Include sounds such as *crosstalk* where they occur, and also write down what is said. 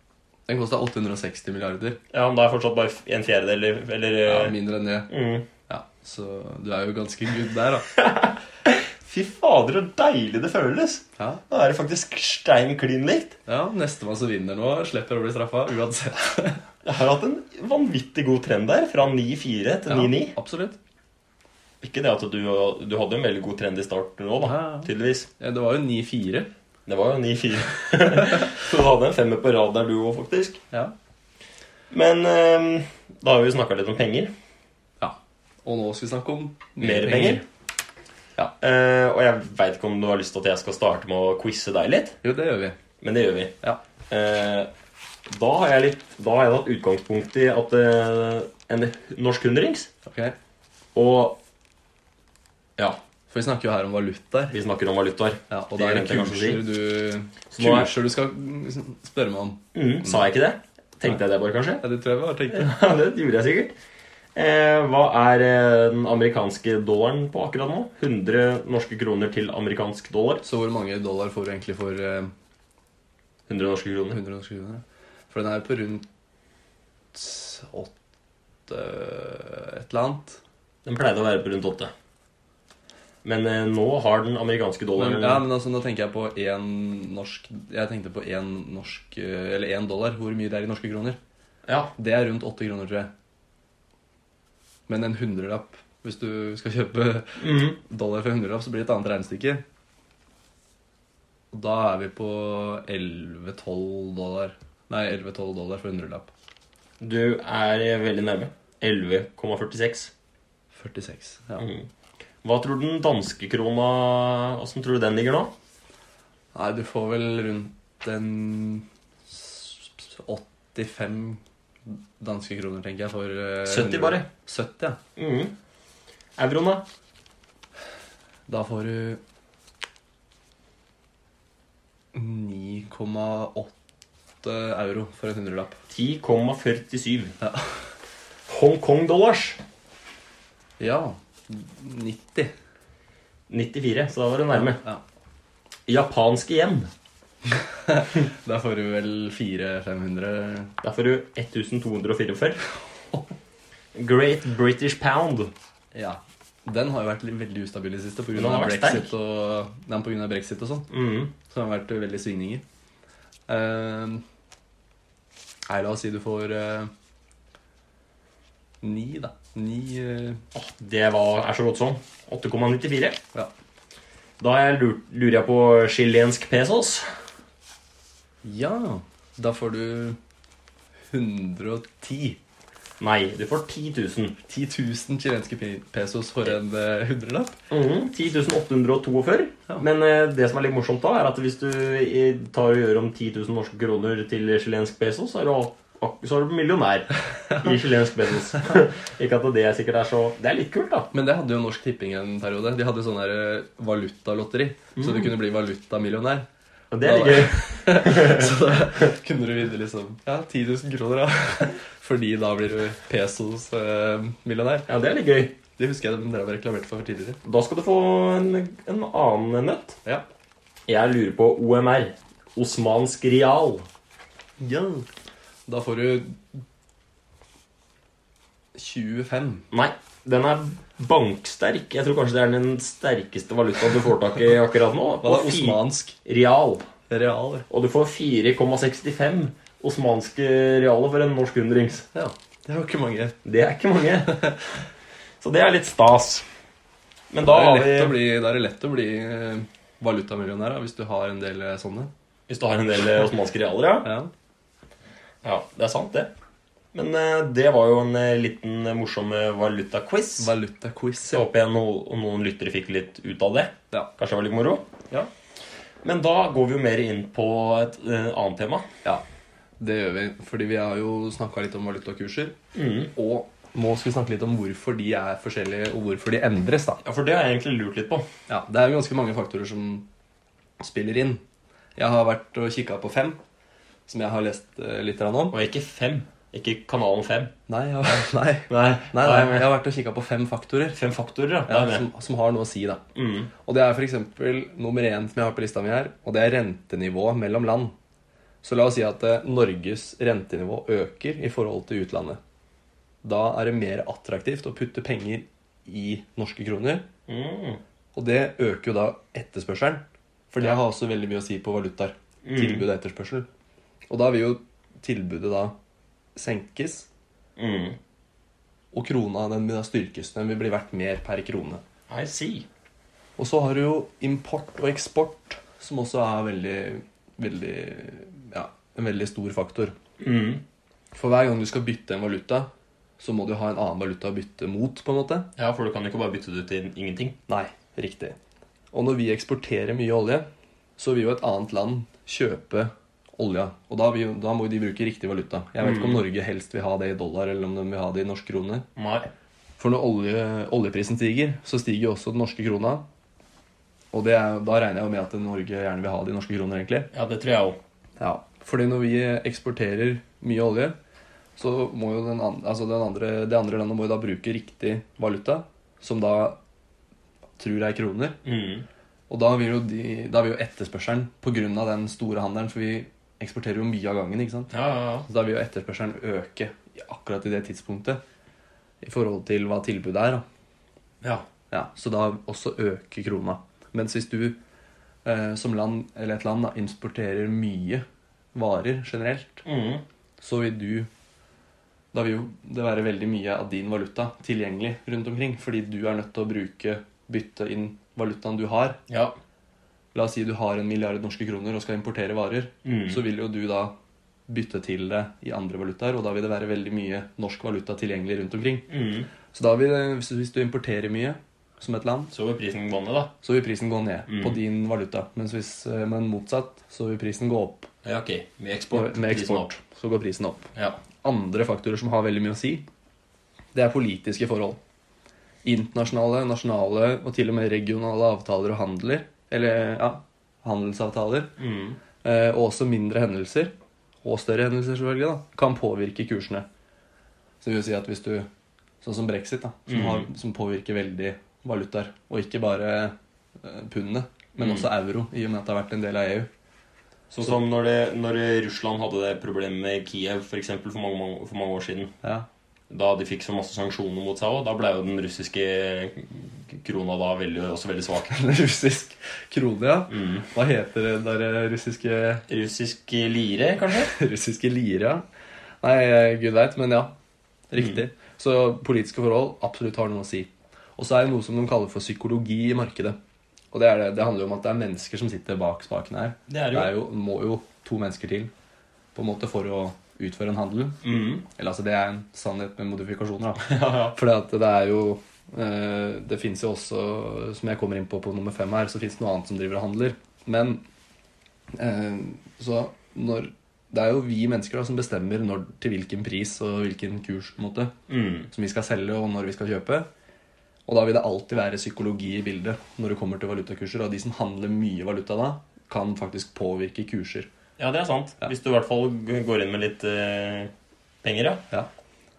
den kosta 860 milliarder. Ja, men da er fortsatt bare en fjerdedel, eller- eller Ja, eh, mindre enn det. mhm. Ja, så du er jo ganske good der, da. Fy fader, så deilig det føles! Ja, Da er det faktisk stein klin likt. ja Nestemann som vinner nå, slipper å bli straffa uansett. Jeg har hatt en vanvittig god trend der, fra 9-4 til 9-9. Ja, absolutt. Ikke det at du, du hadde en veldig god trend i starten nå, da. Ja, ja. Tydeligvis. Ja, Det var jo 9-4. Det var jo 9-4. *laughs* Så du hadde en femmer på rad der, du òg, faktisk. Ja. Men eh, da har vi jo snakka litt om penger. ja. Og nå skal vi snakke om Mer penger. Ja. Eh, og jeg veit ikke om du har lyst til at jeg skal starte med å quize deg litt, Jo, det gjør vi. men det gjør vi. Ja. Eh, da, har jeg litt, da har jeg tatt utgangspunkt i at eh, en norsk hundrings Ok. Og ja, For vi snakker jo her om valutaer. vi snakker om valutaer. Ja, og Det da er det glemte jeg kanskje å si. kurser du, Så nå er- kurser du skal mm, spørre meg om. Mm, sa jeg ikke det? Tenkte jeg det bare, kanskje? Ja, det tror jeg vi har tenkt. Ja, det gjorde jeg sikkert. Eh, hva er eh, den amerikanske dollaren på akkurat nå? 100 norske kroner til amerikansk dollar. Så hvor mange dollar får du egentlig for eh, 100 norske kroner. 100 norske kroner? ja? For den er på rundt åtte et eller annet. Den pleide å være på rundt 8. Men eh, nå har den amerikanske Men, dollaren ja, men altså, nå tenker jeg på én norsk Jeg tenkte på én norsk eh, Eller én dollar. Hvor mye det er i norske kroner? ja, Det er rundt åtte kroner, tror jeg. Men en hundrelapp Hvis du skal kjøpe mhm. dollar for 100 lapp, så blir det et annet regnestykke. Og da er vi på 11-12 dollar. Nei, 11-12 dollar for 100 lapp. Du er eh, veldig nærme. 11,46. 46. Ja. Mhm. Hva tror du den danske krona Åssen tror du den ligger nå? Nei, du får vel rundt en s- s- 85 danske kroner, tenker jeg, for eh, 70 100. bare. 70, ja. Mhm. Euroen, da? Da får du 9,8 euro for en hundrelapp. 10,47. Ja. Hongkong-dollars. Ja. 90. 94, så da var det nærme. Ja. Japansk igjen. Der får du vel 400-500 Der får du 1244. Great British Pound. Ja. Den har jo vært litt- veldig ustabil i det siste Den pga. har vært brexit, og- Nei, på grunn av brexit og sånn. Mhm. Så det har vært veldig svingninger. Ehm, nei, la oss si du får eh, ni, da. Ni eh, Åh, Det var, er så godt som. 8,94. Ja. Da har jeg lurt, lurer jeg på chilensk pesos. ja. Da får du 110. Nei, du får 10 000. 10 000 chilenske pe- pesos for en eh, hundrelapp. Mhm, 10.842. Ja. Men eh, det som er litt morsomt da, er at hvis du i- tar og gjør om 10 000 norske kroner til chilensk peso, så er du, ak- så er du *laughs* millionær i chilensk *laughs* pesos. Ikke at det sikkert er så Det er litt kult, da. Men det hadde jo Norsk Tipping en periode. De hadde sånn der eh, valutalotteri. Så du kunne bli valutamillionær. *laughs* Men det er litt Ja, gøy. Så da kunne du vinne liksom ja, 10 000 kroner, da. *laughs* Fordi da blir du pesos-millionær. Ja, det er litt gøy. det husker jeg de drev og reklamerte for for tidligere. Da skal du få en, en annen nøtt. Ja. Jeg lurer på OMR. Osmansk rial. Da får du 25. Nei, den er banksterk. Jeg tror kanskje det er den sterkeste valutaen du får tak i akkurat nå. Hva da? Og fi- Osmansk Rial. real? Og du får 4,65 osmanske realer for en norsk hundrings. Ja. Det var ikke mange. Det er ikke *laughs* mange. Så det er litt stas. Men da er har det lett å vi bli, da er det lett å bli eh, valutamillionær da, hvis du har en del eh, sånne. Hvis du har en del eh, osmanske realer, ja. Ja. Ja, det er sant, det. Men eh, det var jo en eh, liten eh, morsom eh, valutaquiz. Valutaquiz. Så jeg håper jeg no noen lyttere fikk litt ut av det. Ja. Kanskje det var litt moro. Ja. Men da går vi jo mer inn på et eh, annet tema. ja. Det gjør vi. Fordi vi har jo snakka litt om valutakurser. Mhm. Og må skulle snakke litt om hvorfor de er forskjellige, og hvorfor de endres. da. Ja, For det har jeg egentlig lurt litt på. Ja, Det er jo ganske mange faktorer som spiller inn. Jeg har vært og kikka på fem, som jeg har lest eh, litt grann om. Og ikke fem. Ikke kanalen fem. Nei, jeg har, *laughs* nei. Nei, Nei, nei, jeg har vært og kikka på fem faktorer Fem faktorer, ja. ja, Det er som, med. som har noe å si. da. Mhm. Og det er f.eks. nummer én som jeg har på lista mi her, og det er rentenivået mellom land. Så la oss si at eh, Norges rentenivå øker i forhold til utlandet. Da er det mer attraktivt å putte penger i norske kroner. Mhm. Og det øker jo da etterspørselen. For det har også veldig mye å si på valutaer. Tilbud og etterspørsel. Og da vil jo tilbudet da senkes, Mhm. og krona den vil da styrkes. Den vil bli verdt mer per krone. I see. Og så har du jo import og eksport, som også er veldig, veldig Ja, en veldig stor faktor. Mhm. For hver gang du skal bytte en valuta, så må du ha en annen valuta å bytte mot, på en måte. Ja, for du kan jo ikke bare bytte det ut til ingenting. Nei, riktig. Og når vi eksporterer mye olje, så vil jo et annet land kjøpe olja. Og da, vil, jo- da må jo de bruke riktig valuta. Jeg vet ikke om Norge helst vil ha det i dollar, eller om de vil ha det i norske kroner. Nei. For når olje, oljeprisen stiger, så stiger jo også den norske krona. Og det er, da regner jeg jo med at Norge gjerne vil ha det i norske kroner, egentlig. Ja, det tror jeg òg. Ja, fordi når vi eksporterer mye olje, så må jo den andre, altså den andre, det andre landet må jo da bruke riktig valuta, som da tror er kroner. Mhm. Og da vil jo, de, da vil jo etterspørselen, pga. den store handelen For vi eksporterer jo mye av gangen. ikke sant? Ja, ja, ja. Så da vil jo etterspørselen øke i- akkurat i det tidspunktet i forhold til hva tilbudet er. da. ja. Ja, Så da også øker krona. Mens hvis du eh, som land, eller et land, da, importerer mye varer generelt, Mhm. så vil du Da vil jo det være veldig mye av din valuta tilgjengelig rundt omkring. Fordi du er nødt til å bruke, bytte inn valutaen du har, Ja. La oss si du har en milliard norske kroner og skal importere varer. Mm. Så vil jo du da bytte til det i andre valutaer, og da vil det være veldig mye norsk valuta tilgjengelig rundt omkring. Mhm. Så da vil det, hvis- hvis du importerer mye som et land, Så går prisen vannet, da. så vil prisen gå ned Mm. på din valuta. Mens hvis, eh, men motsatt, så vil prisen gå opp. Ja, ok. Med eksport. Med med prisen eksport opp. så går prisen opp. Ja. Andre faktorer som har veldig mye å si, det er politiske forhold. Internasjonale, nasjonale og til og med regionale avtaler og handler. Eller ja, handelsavtaler. Mm. Eh, Og også mindre hendelser, og større hendelser selvfølgelig, da, kan påvirke kursene. Så det vil si at hvis du Sånn som brexit, da, som, Mm. har, som påvirker veldig valutaer. Og ikke bare eh, pundet, men Mm. også euro, i og med at det har vært en del av E EU. Sånn som når, det, når Russland hadde det problemet med Kiev for, eksempel, for, mange, mange, for mange år siden. Ja, *laughs* Da de fikk så masse sanksjoner mot seg òg, da ble jo den russiske krona da veldig, også veldig svak. Russisk krone, ja. Mm. Hva heter det der eh, russiske Russisk lire, kanskje? Russiske lire, ja. Nei, eh, gud veit, men ja. Mm. Riktig. Så politiske forhold absolutt har noe å si. Og så er det noe som de kaller for psykologi i markedet. Og det, er det. det handler jo om at det er mennesker som sitter bak spakene her. Det er Det jo er jo, må jo to mennesker til på en måte for å utføre en handel. Mhm. Eller altså, det er en sannhet med modifikasjoner, da. *laughs* Ja, ja. For det er jo eh, Det fins jo også, som jeg kommer inn på på nummer fem her, så fins det noe annet som driver og handler. Men eh, så når Det er jo vi mennesker da som bestemmer når, til hvilken pris og hvilken kurs på en måte Mhm. som vi skal selge, og når vi skal kjøpe. Og da vil det alltid være psykologi i bildet når det kommer til valutakurser. Og de som handler mye valuta da, kan faktisk påvirke kurser. Ja, det er sant. Ja. Hvis du i hvert fall g- går inn med litt eh, penger, ja. Ja.